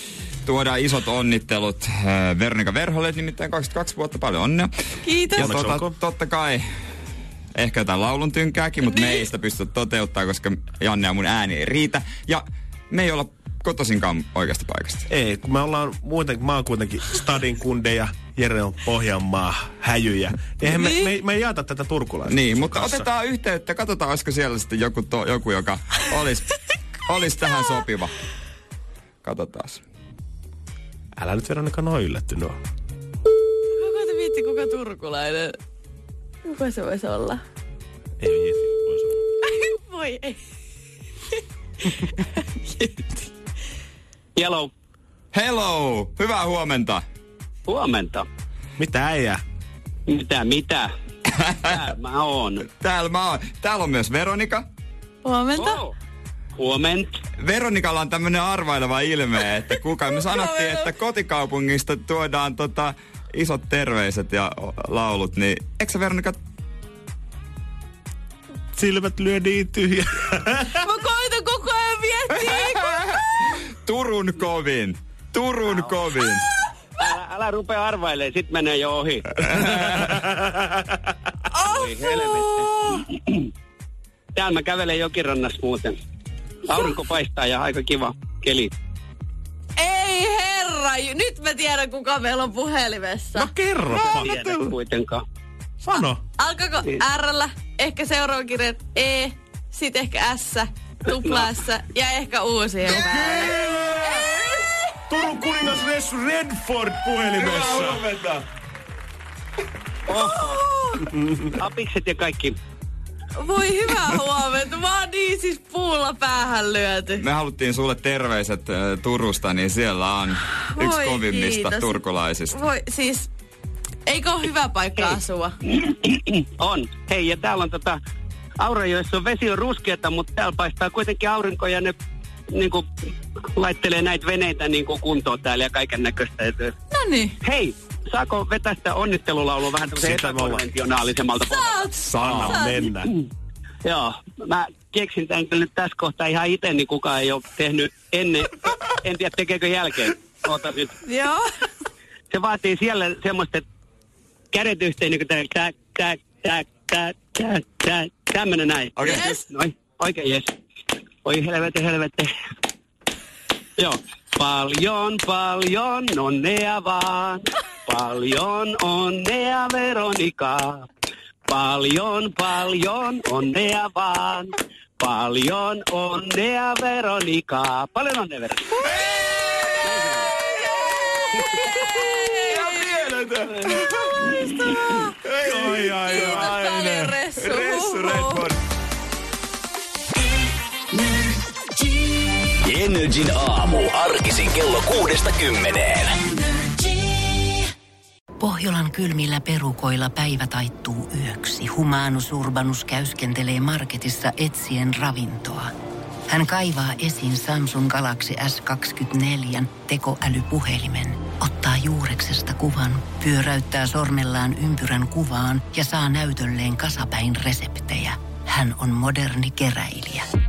tuoda isot onnittelut äh, Veronika Verholle, nimittäin 22 vuotta paljon onnea. Kiitos. Ja Onneksi tota, olkoon. totta kai ehkä jotain laulun tynkääkin, mutta niin. me ei sitä pysty toteuttaa, koska Janne ja mun ääni ei riitä. Ja me ei olla kotosinkaan oikeasta paikasta? Ei, kun me ollaan muutenkin, mä oon kuitenkin stadin kundeja, Jere on Pohjanmaa, häjyjä. Eihän me, Niin. me, me ei jaeta tätä turkulaista. Niin, mutta otetaan yhteyttä, katsotaan olisiko siellä sitten joku, to, joku joka olisi olis tähän sopiva. Katsotaan. Älä nyt Veronika noin yllättynyt No, ole. Kuka te viitti, kuka turkulainen? Kuka se voisi olla? Ei oo Jesi, voisi olla. Voi ei. Jalo, Hello! Hyvää huomenta. huomenta. Mitä äijä? Mitä, mitä? Tää mä oon. Täällä mä oon. Täällä on myös Veronika. Huomenta. Oh. Huomenta. Veronikalla on tämmönen arvaileva ilme, että kuka me sanottiin, Joo. että kotikaupungista tuodaan tota isot terveiset ja o, laulut, niin eikö sä Veronika Silmät lyö niin tyhjä. Mä koitan koko ajan miettiä. Turun kovin? Turun kovin. Älä, älä rupea arvailemaan, sit menee jo ohi. Apua! Täällä mä kävelen jokirannassa muuten. Aurinko paistaa ja aika kiva keli. Ei herra, ju- nyt mä tiedän kuka meillä on puhelimessa. No kerro. Tiedä kuitenkaan. Sano. Alkako Niin. R, ehkä seuraava kirja E, sit ehkä S, tupla S No. ja ehkä uusi herra. Turun kuningas Ressu Redford puhelimessa. Apikset ja kaikki. Voi hyvää huomenta, mä oon niin siis puulla päähän lyöty. Me haluttiin sulle terveiset ö, Turusta, niin siellä on yksi Voi kovimmista kiitos. turkulaisista. Voi siis, eikö ole hyvä paikka asua? On. Hei, ja täällä on tota... Aurajoessa on vesi on ruskeata, mutta täällä paistaa kuitenkin aurinko ja ne niinku, laittelee näitä veneitä niinku, kuntoon täällä ja kaiken näköistä. Noniin, Hei, saako vetää sitä onnittelulaulua vähän tämmöisen Sitä me ollaan. epäkonventionaalisemmalta sä oot Anna mennä. niin. Joo, mä keksin tämän kyllä nyt tässä kohtaa ihan itse, niin kukaan ei ole tehnyt ennen. En tiedä, tekeekö jälkeen. Oota nyt. Joo. Se vaatii siellä semmoista että kädet yhteen, niin kuin tää, tää, tää, tää, tää, tää, tää, tämmönen näin. Okei. Yes. Noin, oikein jes. Oi helvetti, helvetti. Joo. Paljon, paljon onnea vaan. Paljon onnea Veronika. Paljon, paljon onnea vaan. Paljon onnea Veronika. Paljon onnea Veronika. niin. Ai, ai, Kiitos paljon Ressu. Ressu Huhhuh. Redford. Energin aamu. Arkisin kello kuudesta kymmeneen. Pohjolan kylmillä perukoilla päivä taittuu yöksi. Humanus Urbanus käyskentelee marketissa etsien ravintoa. Hän kaivaa esiin Samsung Galaxy S24 tekoälypuhelimen, ottaa juureksesta kuvan, pyöräyttää sormellaan ympyrän kuvaan ja saa näytölleen kasapäin reseptejä. Hän on moderni keräilijä.